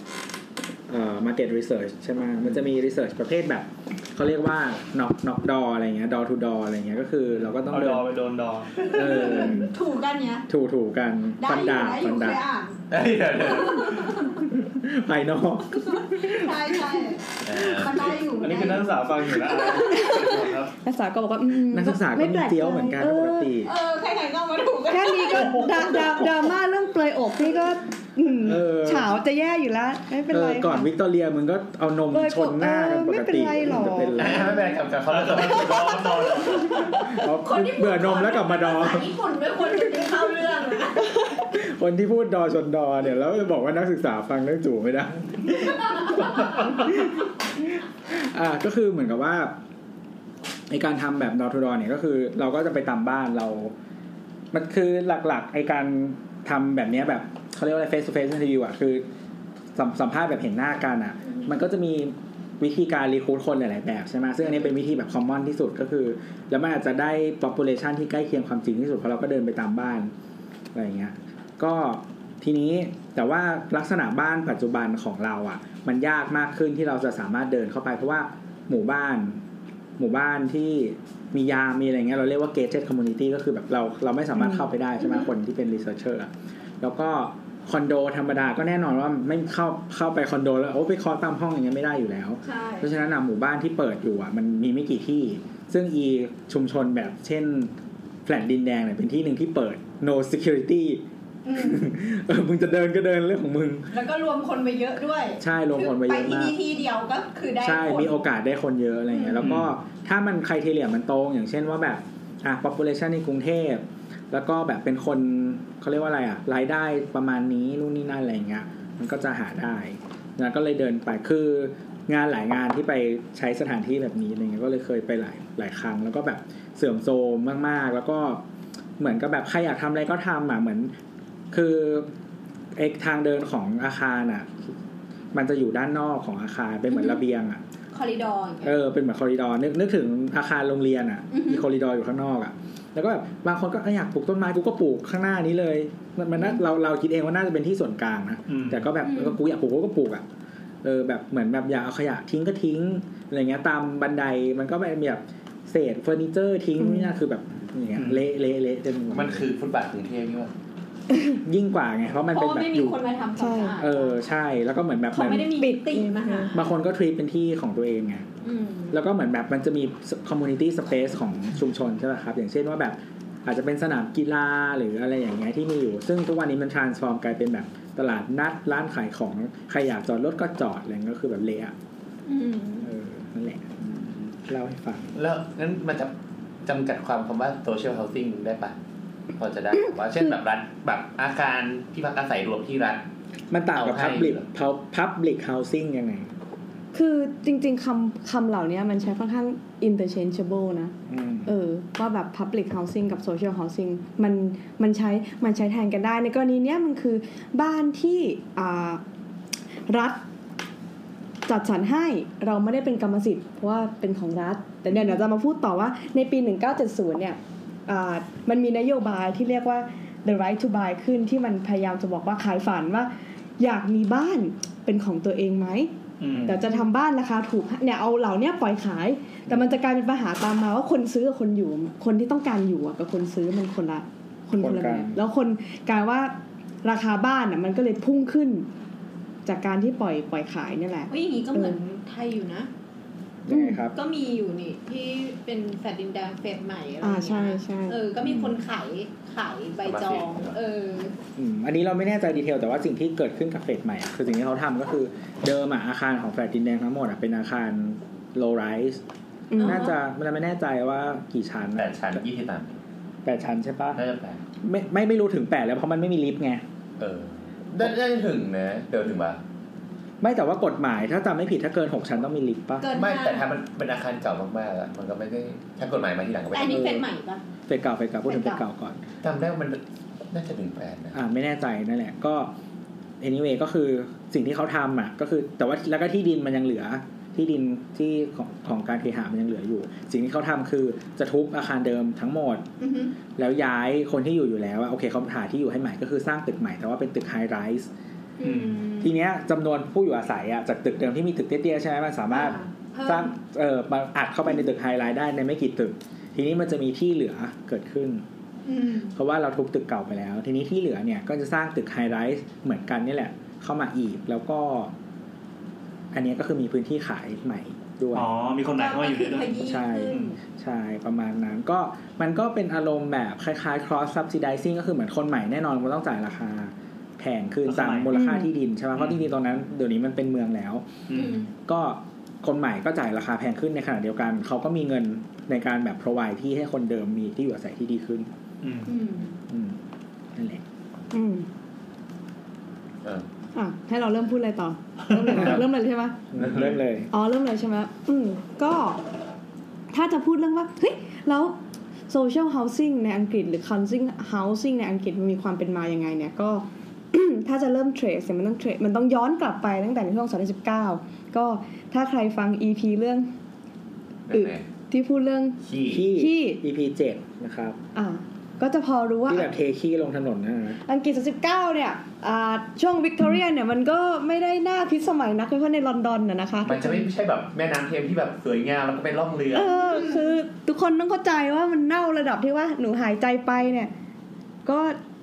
เอ่อ market research ใช่ไหมมันจะมี research ประเภทแบบ เขาเรียกว่า knock knock door อะไรเงี้ย door to door อะไรเงี้ยก็คือเราก็ต้อง เอา เดิ ด น อไปโดนดอ เออ ถูกกันเนี้ย ถูถูกัน ได้ ฟัน อยู่ ดาบ ได้อ ฟั ยู่ น เคอ่าน เดาย บอ้ยเดี๋ยวเดี๋ยว ภายนอก ใช่ใช่ เออ มันได้อยู่ อันนี้คือนักศึกษาฟังอยู่แล้วครับ นักศึกษาก็บอกว่าอืม นักศึกษาก็ ไม่ มี แปลใจ เตี้ยวเหมือนกัน เอ ปก อ ติ เออใครๆก็มาถูกกัน แค่นี้ก็ดราดราดราม่าเรื่องเปลอยอกนี่ก็อืม เออ เฉาวจะแย่อยู่แล้ว ไม่เป็น เอ ไร อก่อน ค่ะ วิกตอเรียมึงก็เอานม เออ ชนหน้ากันปกติ เออไม่เป็นไรหรอก จะเป็นไร ไม่เป็นไรครับกับเขาแล้วกัน เอาเบื่อนมแล้วกลับมาดอ ภษญี่ปุ่นไม่ควรจะเข้าเรื่องนะ คนที่พูดดอชนดอเนี่ยแล้วจะบอกว่านักศึกษาฟังเรื่องจู่ไม่ได้ อ่าก็คือเหมือนกับว่าไอการทำแบบดอทูดอเนี่ยก็คือ เราก็จะไปตามบ้านเรา มันคือหลักๆไอการทำแบบเนี้ยแบบเขาเรียกว่าอะไรเฟสทูเฟสรีวิวอ่ะคือสัมสัมภาษณ์แบบเห็นหน้ากันอ่ะ มันก็จะมีวิธีการรีคูดคนหลาย ๆ แบบใช่ไหมซึ่งอันนี้เป็นวิธีแบบคอมมอนที่สุดก็คือ แล้วมันอาจจะได้ population ที่ใกล้เคียงความจริงที่สุดเพราะเราก็เดินไปตามบ้านอะไรอย่างเงี้ย ก็ทีนี้แต่ว่าลักษณะบ้านปัจจุบันของเราอะ่ะ มันยากมากขึ้นที่เราจะสามารถเดินเข้าไป เพราะว่าหมู่บ้าน หมู่บ้านที่มียามมีอะไรเงี้ยเราเรียกว่า gated community ก็คือแบบเราเราไม่สามารถเข้าไปได้ใช่ไหมคนที่เป็น researcher อะแล้วก็คอนโดธรรมดาก็แน่นอนว่าไม่เข้าเข้าไปคอนโดแล้วโอ้ไปเคอตามห้องอย่างเงี้ยไม่ได้อยู่แล้ว ใช่ เพราะฉะนั้นอะหมู่บ้านที่เปิดอยู่อะมันมีไม่กี่ที่ ซึ่งอีชุมชนแบบเช่น แฟลตดินแดงเนี่ยเป็นที่หนึ่งที่เปิด no security อืม เออมึงจะเดินก็เดินเรื่องของมึง แล้วก็รวมคนไปเยอะด้วย ใช่รวมคนไปเยอะ คือ มา ที่ ก นี่ที่เดียวก็คือได้ ใช่ คน มีโอกาสได้คนเยอะอะไรเงี้ยแล้วก็ถ้ามันใครเทเลียมันตรงอย่างเช่นว่าแบบอ่ะ population ในกรุงเทพ แล้วก็แบบเป็นคนเขาเรียกว่าอะไรอ่ะรายได้ประมาณนี้นู่นนี่นั่นอะไรเงี้ยมันก็จะหาได้แล้วก็เลยเดินไปคืองานหลายงานที่ไปใช้สถานที่แบบนี้อะไรเงี้ยก็เลยเคยไปหลายหลายครั้ง แล้วก็แบบเสื่อมโทรมมากๆ แล้วก็เหมือนกับแบบใครอยากทำอะไรก็ทำอ่ะเหมือน คือไอทางเดินของอาคารอ่ะ มันจะอยู่ด้านนอกของอาคารเป็นเหมือนระเบียงอ่ะ คอริดอร์อย่างเงี้ย เออเป็นเหมือนคอริดอร์นึกนึกถึงอาคารโรงเรียนอ่ะ อือฮึ มีคอริดอร์อยู่ข้างนอกอ่ะ แล้วก็แบบบางคนก็เอ้ยอยากปลูกต้นไม้กูก็ปลูกข้างหน้านี้เลยมันมันน่าเราเราคิดเองว่าน่าจะเป็นที่ส่วนกลางนะ อืม แต่ก็แบบเออกูอยากปลูกกูก็ปลูกอ่ะเออแบบเหมือนแบบอยากเอาขยะทิ้งก็ทิ้งอะไรเงี้ยตามบันไดมันก็แบบมีแบบเศษเฟอร์นิเจอร์ทิ้งนี่นะคือแบบอย่างเงี้ยเละเละเละเต็มไปหมด มันคือฟุตบาทกรุงเทพนี่ว่า ยิ่งกว่าไงเพราะมัน เพ เป็น ราะว่า แบ ไม่ บอ มี ยู่ คนมาทำความสะอาด เออใช่แล้วก็เหมือนแบบ เขาไม่ได้มี ปิ ปิ ด ดติมาหา บางคนก็ทรีตเป็นที่ของตัวเองไง อืม แล้วก็เหมือนแบบมันจะมี community space ของชุมชนใช่ไหมครับ อย่างเช่นว่าแบบอาจจะเป็นสนามกีฬาหรืออะไรอย่างเงี้ยที่มีอยู่ ซึ่งทุกวันนี้มัน transform กลายเป็นแบบตลาดนัดร้านขายของ ใครอยากจอดรถก็จอดอะไรเงี้ยก็คือแบบเละอะ อืม เออนั่นแหละเล่าให้ฟัง แล้วนั้นมันจะจำกัดความคำว่า social housing ได้ปะพอจะได้ปะว่าเช่นแบบรัฐแบบอาคารที่พักอาศัยรวมที่รัฐ มันต่างกับ เอาให้ public public housing ยังไง คือจริงๆคำคำเหล่านี้มันใช้ค่อนข้าง interchangeable นะ อืม เออว่าแบบ Public Housing กับ Social Housing มันมันใช้มันใช้แทนกันได้ ในกรณีเนี้ยมันคือบ้านที่อ่ารัฐจัดสรรให้เราไม่ได้เป็นกรรมสิทธิ์เพราะว่าเป็นของรัฐ แต่เดี๋ยวเราจะมาพูดต่อว่าในปี 1970 เนี่ยอ่ามันมีนโยบายที่เรียกว่า the right to buy ขึ้นที่มันพยายามจะบอกว่าขายฝันว่า อยากมีบ้านเป็นของตัวเองไหม อืม เดี๋ยวจะทำบ้านราคาถูกเนี่ยเอาเหล่าเนี้ยปล่อยขาย แต่มันจะกลายเป็นปัญหาตามมาว่าคนซื้อกับคนอยู่ คนที่ต้องการอยู่อะกับคนซื้อมันคนละคนคนละ คนกั แบ น บแล้วคนกลายว่าราคาบ้านอ่ะมันก็เลยพุ่งขึ้น จากการที่ปล่อยปล่อยขายเนี่ยแหละ อุ้ยอย่างนี้ก็เหมือนไทยอยู่นะ ยังไงครับ ก็มีอยู่นี่ที่เป็นแฟดดินแดงเฟดใหม่อะไร อ่า เงี้ย ใช่ใช่ เออ ก็มีคนขายขายใบจอง เออ อืมอันนี้เราไม่แน่ใจดีเทลแต่ว่าสิ่งที่เกิดขึ้นกับเฟสใหม่อะคือสิ่งที่เขาทำก็คือเดิมอะอาคารของแฟลตดินแดงทั้งหมดอะเป็นอาคาร low rise อืม น่าจะมันไม่แน่ใจว่ากี่ชั้น แปดชั้นยี่สิบสาม แปดชั้นใช่ปะ น่าจะแปด ไม่ไม่ไม่รู้ถึงแปดแล้วเพราะมันไม่มีลิฟต์ไง เออได้ได้ถึงนะเดี๋ยวถึงปะ ไม่แต่ว่ากฎหมายถ้าจำไม่ผิดถ้าเกินหกชั้นต้องมีลิฟต์ปะ เกิน ไม่ ห้า แต่ถ้ามันเป็นอาคารเก่ามากๆอะมันก็ไม่ได้ถ้ากฎหมายมาทีหลังก็ แต่ ไม่ อันนี้ได้เฟดใหม่ปะ เฟสเก่าเฟสเก่าพูดถึงเฟสเก่าก่อน จำได้ว่ามันน่าจะถึงแปดนะ อ่าไม่แน่ใจนั่นแหละก็ anyway ก็คือสิ่งที่เขาทำอ่ะก็คือแต่ว่าแล้วก็ที่ดินมันยังเหลือ ที่ดินที่ของของการเคหะมันยังเหลืออยู่ สิ่งที่เขาทำคือจะทุบอาคารเดิมทั้งหมด อือฮึ แล้วย้ายคนที่อยู่อยู่แล้วอะโอเคเขาหาที่อยู่ให้ใหม่ก็คือสร้างตึกใหม่แต่ว่าเป็นตึกไฮไรส์ อืม ทีเนี้ยจำนวนผู้อยู่อาศัยอ่ะจากตึกเดิมที่มีตึกเตี้ยๆใช่ไหมมันสามารถ เพิ่ม สร้างเอ่อมาอัดเข้าไปในตึกไฮไลท์ได้ในไม่กี่ตึก ทีนี้มันจะมีที่เหลือเกิดขึ้น อืม เพราะว่าเราทุบตึกเก่าไปแล้ว ทีนี้ที่เหลือเนี่ยก็จะสร้างตึกไฮไลท์เหมือนกันนี่แหละ เข้ามาอีกแล้วก็ อันเนี้ยก็คือมีพื้นที่ขายใหม่ด้วย อ๋อ มีคนไหนเข้ามาอยู่ด้วยด้วย ก็คือขยี้ ใช่ ขึ้น ใช่ประมาณนั้นก็มันก็เป็นอารมณ์แบบคล้ายๆ cross subsidizing ก็คือเหมือนคนใหม่แน่นอนมันต้องจ่ายราคาแพงขึ้นตามมูลค่าที่ดินใช่ไหมเพราะที่ดินตรงนั้นเดี๋ยวนี้มันเป็นเมืองแล้ว อืม ก็คนใหม่ก็จ่ายราคาแพงขึ้นในขณะเดียวกัน เขาก็มีเงินในการแบบ provide ที่ให้คนเดิมมีที่อยู่อาศัยที่ดีขึ้น อืม อืม อืมนั่นแห ละ อืม เออ อ่ะให้เราเริ่มพูดอะไรต่อ เริ่ม เลยเริ่มเลยใช่ไหม เริ่มเลย อ๋อเริ่มเลยใช่ไหมอืมก็ถ้าจะพูดเรื่องว่าเฮ้ยแล้ว social housing ในอังกฤษหรือ housing housing ในอังกฤษมันมีความเป็นมายังไงเนี่ยก็ ถ้าจะเริ่ม trace เนี่ยมันต้อง trace มันต้องย้อนกลับไปตั้งแต่ในช่วง2019 ก็ถ้าใครฟัง EP เรื่อง เรื่องไหน ที่พูดเรื่อง ขี้ ที่ ที่ EP เจ็ดนะครับ อ่าก็จะพอรู้ว่า ที่แบบเทขี้ลงถนนนะฮะ อังกฤษ19เนี่ยอ่าช่วงวิกตอเรียเนี่ยมันก็ไม่ได้น่าพิสมัยนักเพราะในลอนดอนน่ะนะคะ มันจะไม่ใช่แบบแม่น้ำเทมที่แบบสวยงามแล้วก็ไปล่องเรือ เออคือทุกคนต้องเข้าใจว่ามันเน่าระดับที่ว่าหนูหายใจไปเนี่ย ก็